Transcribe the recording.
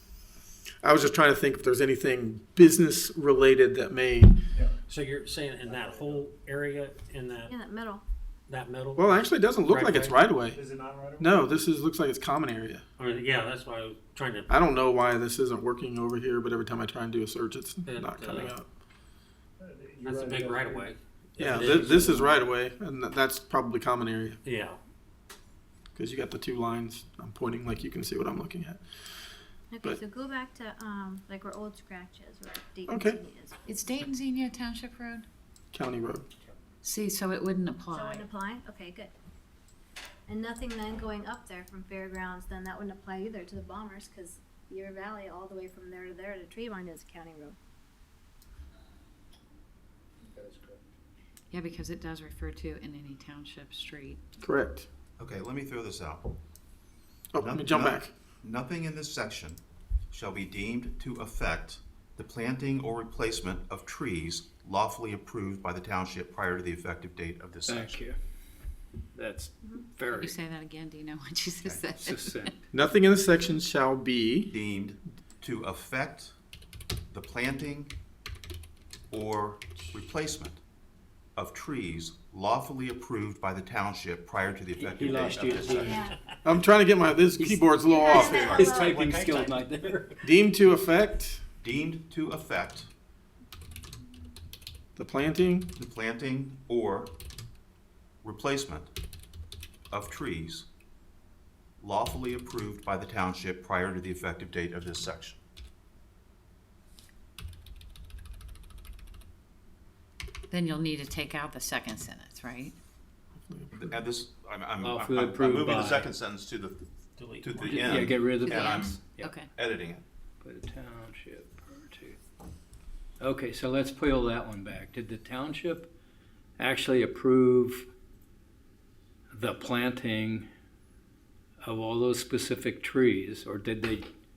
I was just trying to think if there's anything business related that may. Yeah. So you're saying in that whole area, in that, Yeah, that middle. that middle? Well, actually, it doesn't look Right like it's away. right away. Is it not right of way? No, this is looks like it's common area. I mean, yeah, that's why I was trying to, I don't know why this isn't working over here, but every time I try and do a search, it's It, not coming uh, up. Uh, you're that's a big about right of there. way. Yeah, it th- is. this is right away, and th- that's probably common area Yeah, because you got the two lines. I'm pointing like you can see what I'm looking at. Okay, But- so go back to, um, like where Old Scratch is, where Dayton Okay. City is. It's Dayton Xenia Township Road? County road. See, so it wouldn't So it apply. wouldn't apply? Okay, good. And nothing then going up there from Fairgrounds, then that wouldn't apply either to the Bombers, cause Beaver Valley, all the way from there to there to tree line is county road. That is correct. Yeah, because it does refer to in any township street. Correct. Okay, let me throw this out. Oh, let me jump Nothing- back. Nothing in this section shall be deemed to affect the planting or replacement of trees lawfully approved by the township prior to the effective date of this Thank section. you. That's Can Mm-hmm. you very say that again? Do you know what you just said? succinct. Nothing in this section shall be. Deemed to affect the planting or replacement of trees lawfully approved by the township prior to the effective date lost of you. this section. Yeah. I'm trying to get my this keyboard's a little Yeah, off that- here. His Well, typing like I skill's typed. not there. Deemed to affect Deemed to affect the planting the planting or replacement of trees lawfully approved by the township prior to the effective date of this section. Then you'll need to take out the second sentence, right? And this, I'm, I'm, I'm Lawfully I'm approved moving the by- second sentence to the, delete. to the Yeah, get end, rid of the and I'm plans. Yeah. Okay. editing it. By the township prior to. Okay, so let's peel that one back. Did the township actually approve the planting of all those specific trees, or did they